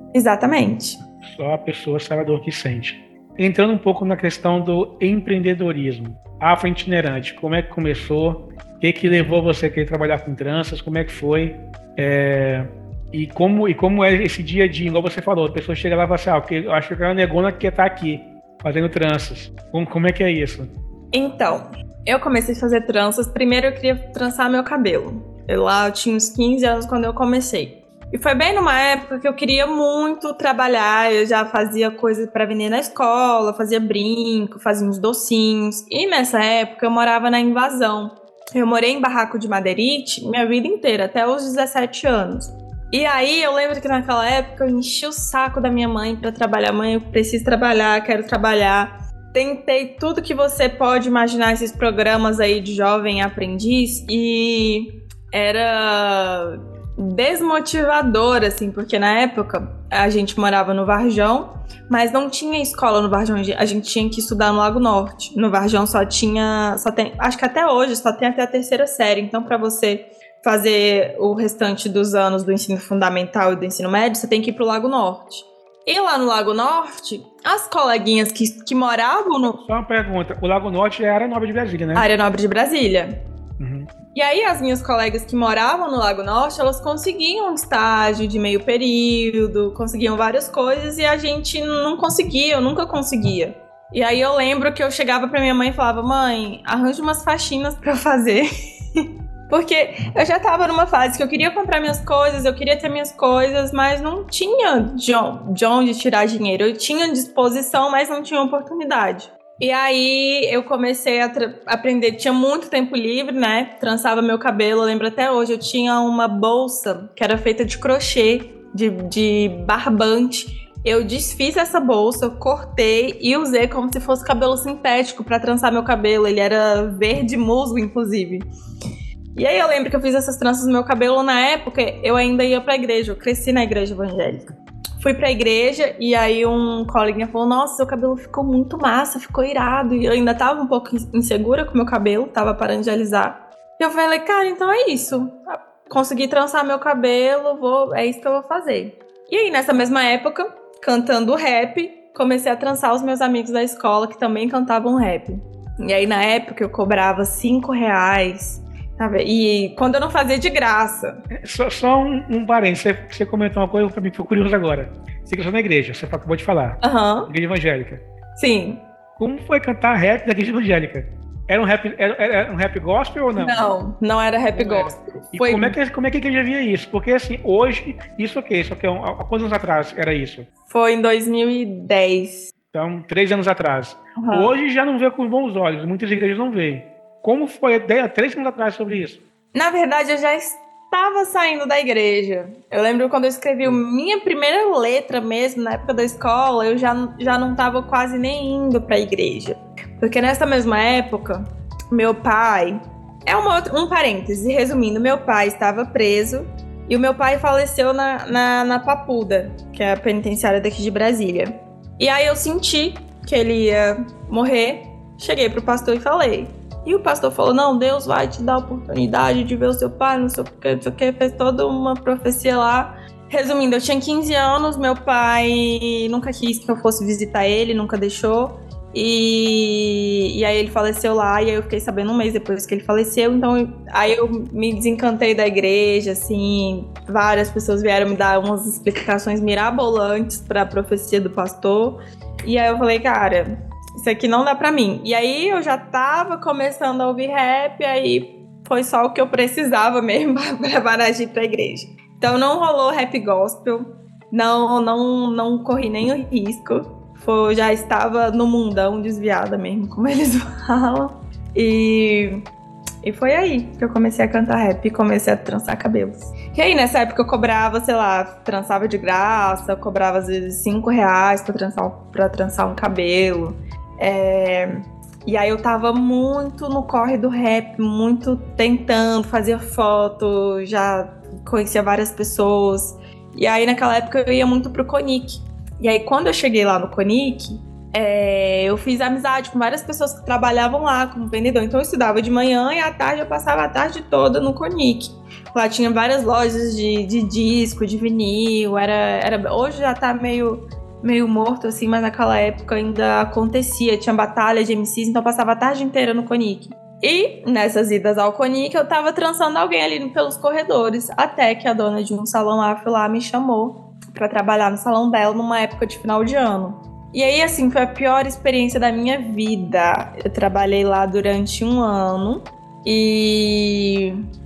Exatamente. Só a pessoa sabe a dor que sente. Entrando um pouco na questão do empreendedorismo. Afro-itinerante, como é que começou? O que, que levou você a querer trabalhar com tranças? Como é que foi? É... E como, e como é esse dia a dia, igual você falou, a pessoa chega lá e fala assim, ah, eu acho que aquela negona que tá aqui fazendo tranças. Como, como é que é isso? Então, eu comecei a fazer tranças. Primeiro eu queria trançar meu cabelo. Eu lá eu tinha uns 15 anos quando eu comecei. E foi bem numa época que eu queria muito trabalhar. Eu já fazia coisas para vender na escola, fazia brinco, fazia uns docinhos. E nessa época eu morava na Invasão. Eu morei em barraco de madeirite minha vida inteira, até os 17 anos. E aí eu lembro que naquela época eu enchi o saco da minha mãe para trabalhar. Mãe, eu preciso trabalhar, quero trabalhar. Tentei tudo que você pode imaginar esses programas aí de jovem aprendiz e era desmotivador, assim, porque na época a gente morava no Varjão, mas não tinha escola no Varjão, a gente tinha que estudar no Lago Norte. No Varjão só tinha, só tem, acho que até hoje só tem até a terceira série, então para você fazer o restante dos anos do ensino fundamental e do ensino médio, você tem que ir pro Lago Norte. E lá no Lago Norte, as coleguinhas que, que moravam no. Só uma pergunta: o Lago Norte é a área nobre de Brasília, né? Área nobre de Brasília. Uhum. E aí, as minhas colegas que moravam no Lago Norte, elas conseguiam um estágio de meio período, conseguiam várias coisas e a gente não conseguia, eu nunca conseguia. E aí eu lembro que eu chegava pra minha mãe e falava: mãe, arranja umas faxinas pra eu fazer. Porque eu já tava numa fase que eu queria comprar minhas coisas, eu queria ter minhas coisas, mas não tinha de onde tirar dinheiro. Eu tinha disposição, mas não tinha oportunidade. E aí eu comecei a aprender, tinha muito tempo livre, né? Trançava meu cabelo, eu lembro até hoje, eu tinha uma bolsa que era feita de crochê, de, de barbante. Eu desfiz essa bolsa, cortei e usei como se fosse cabelo sintético para trançar meu cabelo. Ele era verde musgo, inclusive. E aí eu lembro que eu fiz essas tranças no meu cabelo na época, eu ainda ia pra igreja, eu cresci na igreja evangélica. Fui pra igreja e aí um coleguinha falou: Nossa, seu cabelo ficou muito massa, ficou irado. E eu ainda tava um pouco insegura com meu cabelo, tava parando de alisar. E eu falei: Cara, então é isso. Consegui trançar meu cabelo, vou, é isso que eu vou fazer. E aí, nessa mesma época, cantando rap, comecei a trançar os meus amigos da escola que também cantavam rap. E aí, na época, eu cobrava cinco reais Tá e quando eu não fazia de graça. É, só, só um, um parênteses, você, você, comentou uma coisa que mim ficou curioso agora. Você cresceu na igreja, você acabou de falar. Aham. Uhum. Igreja evangélica. Sim. Como foi cantar rap da igreja evangélica? Era um rap, era, era um rap gospel ou não? Não, não era rap não gospel. Era. E foi... como, é que, como é que a igreja via isso? Porque assim, hoje, isso o quê? Isso aqui, há quantos anos atrás era isso? Foi em 2010. Então, três anos atrás. Uhum. Hoje já não vê com bons olhos, muitas igrejas não veem. Como foi a ideia três anos atrás sobre isso? Na verdade, eu já estava saindo da igreja. Eu lembro quando eu escrevi minha primeira letra mesmo, na época da escola, eu já, já não estava quase nem indo para a igreja. Porque nessa mesma época, meu pai. É um parêntese, resumindo, meu pai estava preso e o meu pai faleceu na, na, na Papuda, que é a penitenciária daqui de Brasília. E aí eu senti que ele ia morrer. Cheguei pro pastor e falei: e o pastor falou: Não, Deus vai te dar a oportunidade de ver o seu pai, não sei o que, não sei o que. Fez toda uma profecia lá. Resumindo, eu tinha 15 anos, meu pai nunca quis que eu fosse visitar ele, nunca deixou. E, e aí ele faleceu lá, e aí eu fiquei sabendo um mês depois que ele faleceu. Então aí eu me desencantei da igreja, assim. Várias pessoas vieram me dar umas explicações mirabolantes para a profecia do pastor. E aí eu falei, cara, isso aqui não dá pra mim. E aí eu já tava começando a ouvir rap, aí foi só o que eu precisava mesmo pra ir pra igreja. Então não rolou rap gospel, não, não, não corri o risco. Foi, já estava no mundão desviada mesmo, como eles falam. E, e foi aí que eu comecei a cantar rap e comecei a trançar cabelos. E aí, nessa época, eu cobrava, sei lá, trançava de graça, cobrava às vezes 5 reais pra trançar, pra trançar um cabelo. É, e aí eu tava muito no corre do rap, muito tentando, fazer foto, já conhecia várias pessoas. E aí naquela época eu ia muito pro Conic. E aí quando eu cheguei lá no Conic, é, eu fiz amizade com várias pessoas que trabalhavam lá como vendedor. Então eu estudava de manhã e à tarde eu passava a tarde toda no Conic. Lá tinha várias lojas de, de disco, de vinil. Era, era, hoje já tá meio meio morto, assim, mas naquela época ainda acontecia, tinha batalha de MCs, então passava a tarde inteira no Conic. E nessas idas ao Conic, eu tava trançando alguém ali pelos corredores, até que a dona de um salão afro lá me chamou para trabalhar no salão dela numa época de final de ano. E aí, assim, foi a pior experiência da minha vida. Eu trabalhei lá durante um ano e.